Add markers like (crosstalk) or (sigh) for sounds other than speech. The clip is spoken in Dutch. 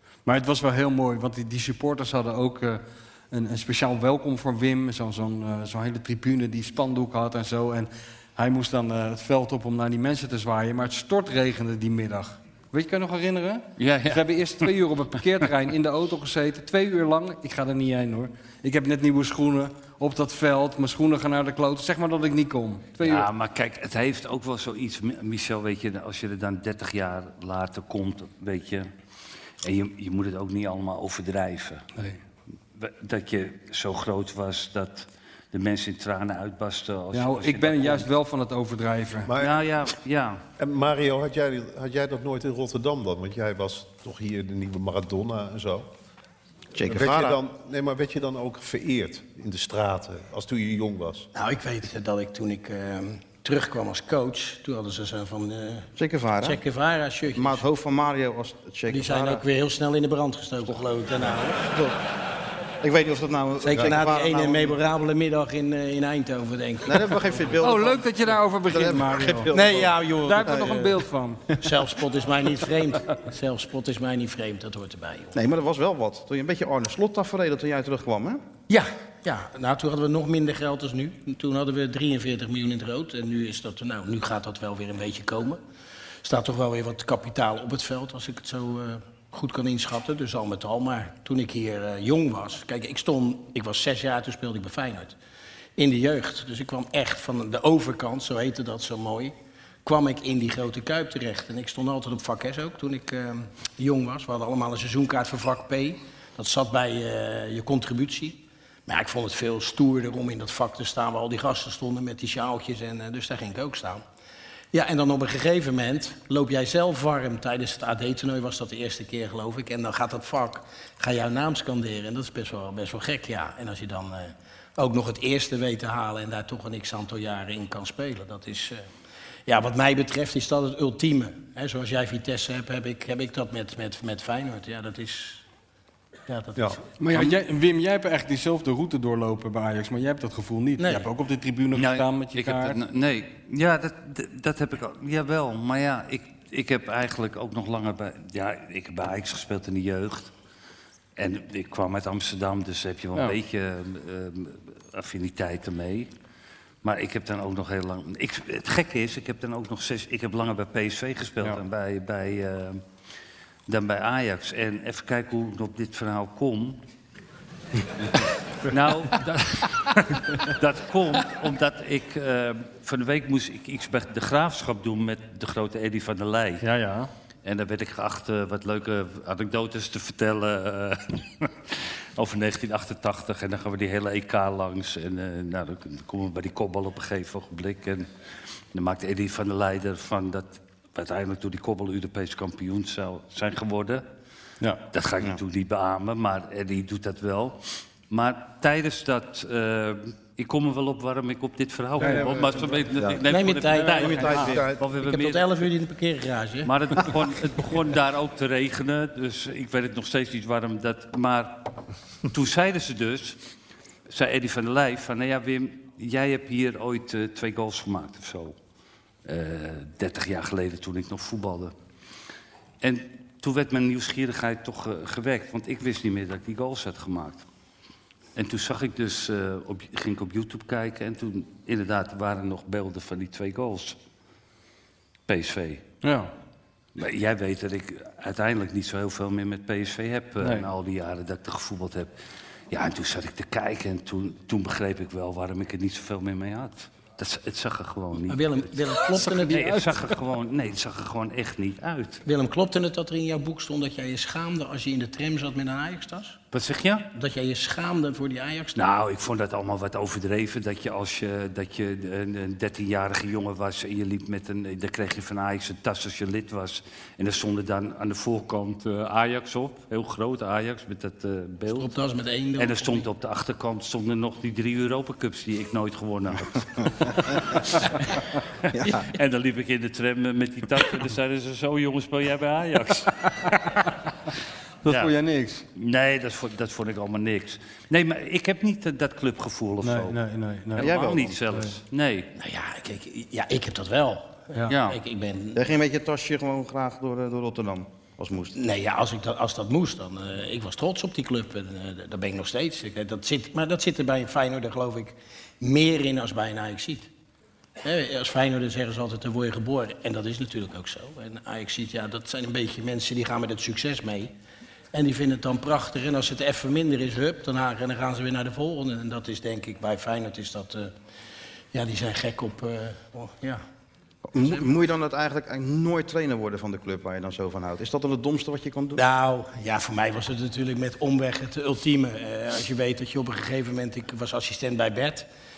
Maar het was wel heel mooi, want die, die supporters hadden ook eh, een, een speciaal welkom voor Wim. Zo'n zo'n, eh, zo'n hele tribune die spandoek had en zo. En hij moest dan eh, het veld op om naar die mensen te zwaaien. Maar het stortregende die middag. Weet je, kan je nog herinneren? Ja, Ze hebben eerst twee uur op het parkeerterrein in de auto gezeten. Twee uur lang. Ik ga er niet heen hoor. Ik heb net nieuwe schoenen op dat veld. Mijn schoenen gaan naar de kloot. Zeg maar dat ik niet kom. Twee uur. Ja, maar kijk, het heeft ook wel zoiets, Mi- Michel, weet je, als je er dan 30 jaar later komt, weet je, en je, je moet het ook niet allemaal overdrijven. Nee. We- Dat je zo groot was dat de mensen in tranen uitbasten. Als, Nou, als je ik ben dat- juist wel van het overdrijven. nou ja, ja. En Mario, had jij, had jij dat nooit in Rotterdam dan? Want jij was toch hier de nieuwe Maradona en zo. Che Werd Guevara. je dan, nee, maar werd je dan ook vereerd in de straten, als toen je jong was? Nou, ik weet dat ik toen ik ehm, terugkwam als coach, toen hadden ze zo van eh Che Guevara. Che Guevara shirtjes. Maar het hoofd van Mario was Che Guevara. Die zijn ook weer heel snel in de brand gestoken, geloof ik, daarna. hoor. Ik weet niet of dat nou... Zeker Che na die Guevara ene nou- memorabele middag in, eh, in Eindhoven, denk ik. Nee, daar hebben we geen fit beelden Oh, van. leuk dat je daarover begint, Mario. Nee, ja, joh. Daar hebben we nog een beeld van. Zelfspot is mij niet vreemd. Zelfspot is mij niet vreemd, dat hoort erbij, joh. Nee, maar er was wel wat. Toen je een beetje Arne Slot tafereel toen jij terugkwam, hè? Ja, ja, nou toen hadden we nog minder geld dan nu. Toen hadden we 43 miljoen in het rood. En nu, is dat, nou, nu gaat dat wel weer een beetje komen. Er staat toch wel weer wat kapitaal op het veld, als ik het zo eh, goed kan inschatten. Dus al met al. Maar toen ik hier eh, jong was... Kijk, ik, stond, ik was zes jaar, toen speelde ik bij Feyenoord. In de jeugd. Dus ik kwam echt van de overkant, zo heette dat zo mooi... kwam ik in die grote Kuip terecht. En ik stond altijd op vak S ook, toen ik eh, jong was. We hadden allemaal een seizoenkaart voor vak P. Dat zat bij eh, je contributie. Maar ja, ik vond het veel stoerder om in dat vak te staan waar al die gasten stonden met die sjaaltjes. En, eh, dus daar ging ik ook staan. Ja, en dan op een gegeven moment loop jij zelf warm. Tijdens het AD-toernooi was dat de eerste keer, geloof ik. En dan gaat dat vak, ga jouw naam scanderen. En dat is best wel, best wel gek, ja. En als je dan eh, ook nog het eerste weet te halen... en daar toch een x-aantal jaren in kan spelen, dat is... eh, ja, wat mij betreft is dat het ultieme. Hè, zoals jij Vitesse hebt, heb ik, heb ik dat met, met, met Feyenoord. Ja, dat is... Ja, dat is... Maar ja, jij, Wim, jij hebt echt diezelfde route doorlopen bij Ajax, maar jij hebt dat gevoel niet. Je hebt ook op de tribune Nee, gestaan met je ik heb kaart. dat- nee, ja, dat, dat, dat heb ik ook. Jawel, maar ja, ik, ik heb eigenlijk ook nog langer bij... Ja, ik heb bij Ajax gespeeld in de jeugd. En ik kwam uit Amsterdam, dus daar heb je wel een Ja. beetje ehm, affiniteiten mee. Maar ik heb dan ook nog heel lang... Ik, het gekke is, ik heb dan ook nog zes... Ik heb langer bij PSV gespeeld dan, bij, bij, ehm, (laughs) dan bij Ajax. En even kijken hoe ik op dit verhaal kom. Nou, dat, dat komt omdat ik eh, van de week moest ik iets bij de graafschap doen met de grote Eddy van der Leij. Ja, ja. En daar werd ik geacht eh, wat leuke anekdotes te vertellen eh, (laughs) over 1988. En dan gaan we die hele EK langs. En eh, nou, dan komen we bij die kopbal op een gegeven ogenblik. En dan maakt Eddy van der Leij ervan dat we uiteindelijk door die kopbal Europees kampioen zou zijn geworden. Ja. Dat ga ik natuurlijk niet beamen, maar Eddie doet dat wel. Maar tijdens dat... eh, ik kom er wel op waarom ik op dit verhaal kom. Nee, nee, hoor, we- maar zo weet ik- Ja. ik Neem je gewoon even tijd, neem je tijd, Ja, tijd. want we hebben Ik heb meer- tot 11 uur in de parkeergarage, hè? Maar het begon, het begon daar ook te regenen. Dus ik weet het nog steeds niet waarom dat... Maar toen zeiden ze dus... Zei Eddie van der Leij van... Nou ja, Wim, jij hebt hier ooit eh, twee goals gemaakt of zo. Eh 30 jaar geleden toen ik nog voetbalde. En toen werd mijn nieuwsgierigheid toch eh, gewekt. Want ik wist niet meer dat ik die goals had gemaakt. En toen zag ik dus, eh, op, ging ik op YouTube kijken. En toen inderdaad er waren nog beelden van die twee goals. PSV. Ja. Maar jij weet dat ik uiteindelijk niet zo heel veel meer met PSV heb. eh, Nee. Na al die jaren dat ik er gevoetbald heb. Ja, en toen zat ik te kijken. En toen, toen begreep ik wel waarom ik er niet zoveel meer mee had. Dat, het zag er gewoon niet Maar Willem, Willem klopte het nee, niet het uit. zag er gewoon, nee, het zag er gewoon echt niet uit. Willem, klopte het dat er in jouw boek stond dat jij je schaamde als je in de tram zat met een Ajax-tas? Wat zeg je? Dat jij je schaamde voor die Ajax-tas? Nou, ik vond dat allemaal wat overdreven. Dat je als je, dat je een, een 13-jarige jongen was en je liep met een. Dan kreeg je van Ajax een tas als je lid was. En er stonden dan aan de voorkant eh, Ajax op. Heel groot Ajax met dat eh, beeld. Stropdas met één dan. En er stond op de achterkant stonden nog die drie Europa Cups die ik nooit gewonnen (laughs) had. Ja. En dan liep ik in de tram eh, met die tas en dan zeiden ze zo jongens, speel jij bij Ajax? (laughs) Dat Ja. vond jij niks? Nee, dat vond, dat vond ik allemaal niks. Nee, maar ik heb niet eh, dat clubgevoel of Nee, zo. nee, nee, nee. Helemaal Jij wel niet dan? zelfs. Nee. Nou ja, kijk, ja, ik heb dat wel. Ja. Ik, ik ben... Jij ging met je tasje gewoon graag door, eh, door Rotterdam, als moest. Nee, ja, als, ik dat, als dat moest, dan... eh, ik was trots op die club en eh, d- dat ben ik nog steeds. Ik, eh, dat zit, maar dat zit er bij een Feyenoord, geloof ik, meer in als bij een Ajaxiet. Hè, als Feyenoord zeggen ze altijd, daar word je geboren. En dat is natuurlijk ook zo. En Ajaxiet, ja, dat zijn een beetje mensen die gaan met het succes mee. En die vinden het dan prachtig. En als het even minder is, hup, dan, haken, en dan gaan ze weer naar de volgende. En dat is denk ik, bij Feyenoord is dat... eh, ja, die zijn gek op... eh, oh, ja. Mo- moet je dan dat eigenlijk eigenlijk nooit trainer worden van de club waar je dan zo van houdt? Is dat dan het domste wat je kan doen? Nou, ja, voor mij was het natuurlijk met omweg het ultieme. Eh, als je weet dat je op een gegeven moment... Ik was assistent bij Bert